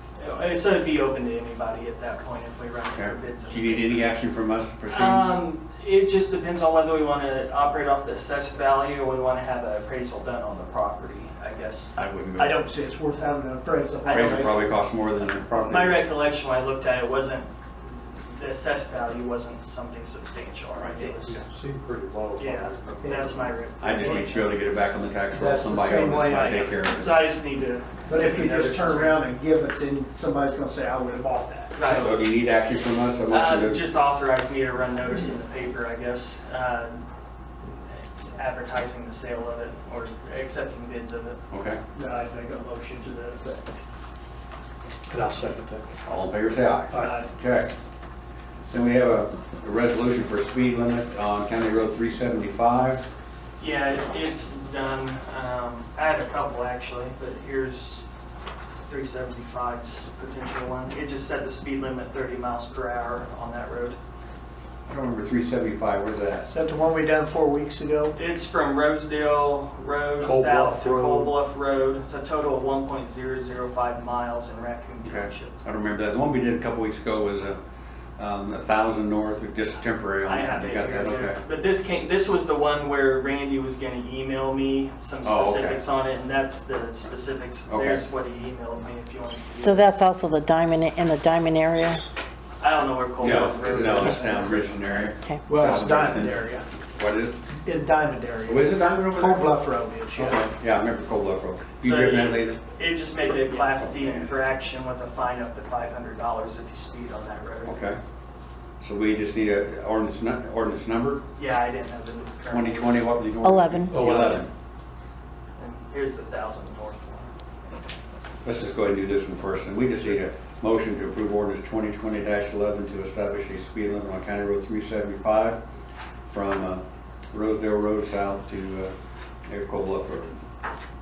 Uh, So it'd be open to anybody at that point if we run it for Okay. bids. Do you need any action from us to proceed? Um, it just depends on whether we want to operate off the assessed value or we want to have an appraisal done on the property, I guess. I wouldn't go. I don't see it's worth having an appraisal. I don't- Appraisal probably costs more than the property. My recollection when I looked at it wasn't, the assessed value wasn't something substantial, right? It was, Seemed pretty low. yeah, that's my re. I just need to be able to get it back on the tax roll. That's the Somebody same else way might I- take care of it. So I just need to. But if you just turn turn around and give it, then somebody's gonna say, I would have bought that. Right. So do you need action from us? I want you Uh, to- just authorize me to run notice in the paper, I guess, uh, advertising the sale of it or accepting bids of it. Okay. Then I'd make a motion to that effect. And I'll second that. All in favor, say aye. I'd Okay. Then we have a a resolution for speed limit on County Road 375. Yeah, it- it's done. Um, I had a couple actually, but here's 375's potential one. It just set the speed limit 30 miles per hour on that road. I don't remember 375, where's that? Is that the one we done four weeks ago? It's from Rosedale Road Cold south Bluff to Road. Cold Bluff Road. It's a total of 1.005 miles in Raccoon Okay. Township. I don't remember that. The one we did a couple weeks ago was a um, a 1,000 north, just temporary. on I that. have You it got here that? too. Okay. But this came, this was the one where Randy was gonna email me some Oh, okay. specifics on it, and that's the specifics. Okay. There's what he emailed me if you want to. see So it. that's also the diamond, in the diamond area? I don't know where Cold Bluff No, Road is. no, it's down Richland area. Okay. Well, it's Sounds Diamond good. area, What is it? in Diamond Oh, area. is it Diamond over there? Cold Bluff Road is, Okay. yeah. Yeah, I remember Cold Bluff Road. You So driven you- that later? It just made it a class C infraction with a fine up to five hundred dollars if you speed on that road. Okay. So we just need a ordinance nu- ordinance number, Yeah, I didn't have the. current- 2020, what were you going? Eleven. Oh, 11. And Here's the thousand north one. Let's just go ahead and do this one first, and we just need a motion to approve ordinance twenty twenty eleven to establish a speed limit on County Road three seventy-five from uh, Rosedale Road south to uh, Eric Cole Bluff Road.